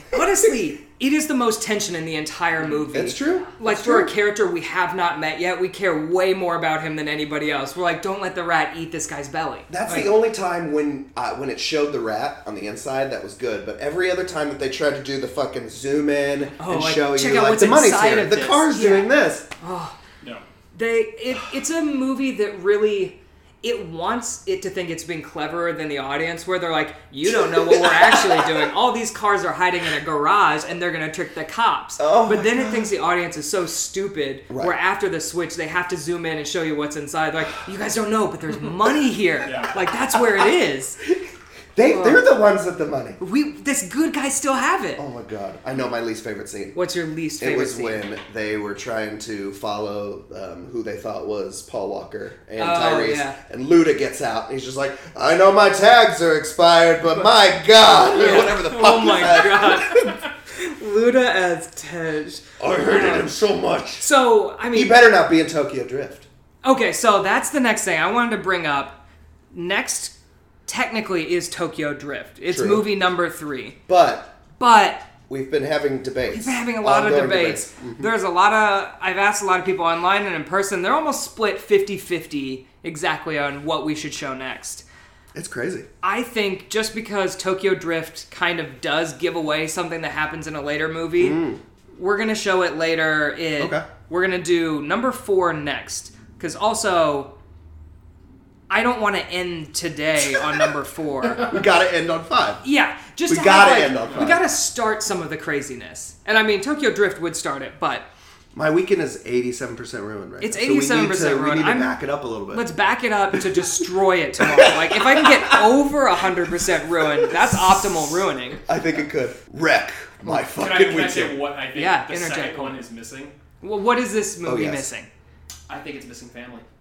Honestly, it is the most tension in the entire movie. That's true. Like That's for a true. character we have not met yet, we care way more about him than anybody else. We're like, don't let the rat eat this guy's belly. That's Like, the only time when uh, when it showed the rat on the inside that was good, but every other time that they tried to do the fucking zoom in Oh, and like, show check you out like what's the money's inside here, of the this. car's Yeah. doing this. No. they it, it's a movie that really it wants it to think it's being cleverer than the audience where they're like you don't know what we're actually doing all these cars are hiding in a garage and they're going to trick the cops Oh but my then it thinks the audience is so stupid Right. where after the switch they have to zoom in and show you what's inside They're like you guys don't know but there's money here Yeah. like that's where it is They they're the ones with the money. we this good guy still have it Oh my god! I know my least favorite scene. what's your least favorite it was scene? when they were trying to follow um, who they thought was Paul Walker and Oh, Tyrese, yeah. and Luda gets out. And he's just like, "I know my tags are expired, but my god, or Yeah. whatever the fuck." oh he my said. god luda as tej I hated him so much. so i mean He better not be in Tokyo Drift. Okay, so that's the next thing I wanted to bring up. Next, technically, is Tokyo Drift. It's True. movie number three. But But we've been having debates. we've been having a lot of Ongoing Mm-hmm. debates. There's a lot of, I've asked a lot of people online and in person, they're almost split 50 50 exactly on what we should show next. It's crazy. I think just because Tokyo Drift kind of does give away something that happens in a later movie, we're gonna show it later. In Hmm. Okay. we're gonna do number four next because also I don't want to end today on number four. We gotta end on five. yeah, just We to gotta have, like, end on we five. gotta start some of the craziness, and I mean Tokyo Drift would start it, but My weekend is eighty-seven percent ruined right It's now, so we need to- 87% We ruined. need to I'm- back it up a little bit. let's back it up to destroy it tomorrow. like if I can get over hundred percent ruined, that's optimal ruining. I think it could wreck my Can I, fucking can I say weekend. what I think Yeah, the interject, second Colin. one is missing? Well, what is this movie Oh, yes. missing? I think it's missing family.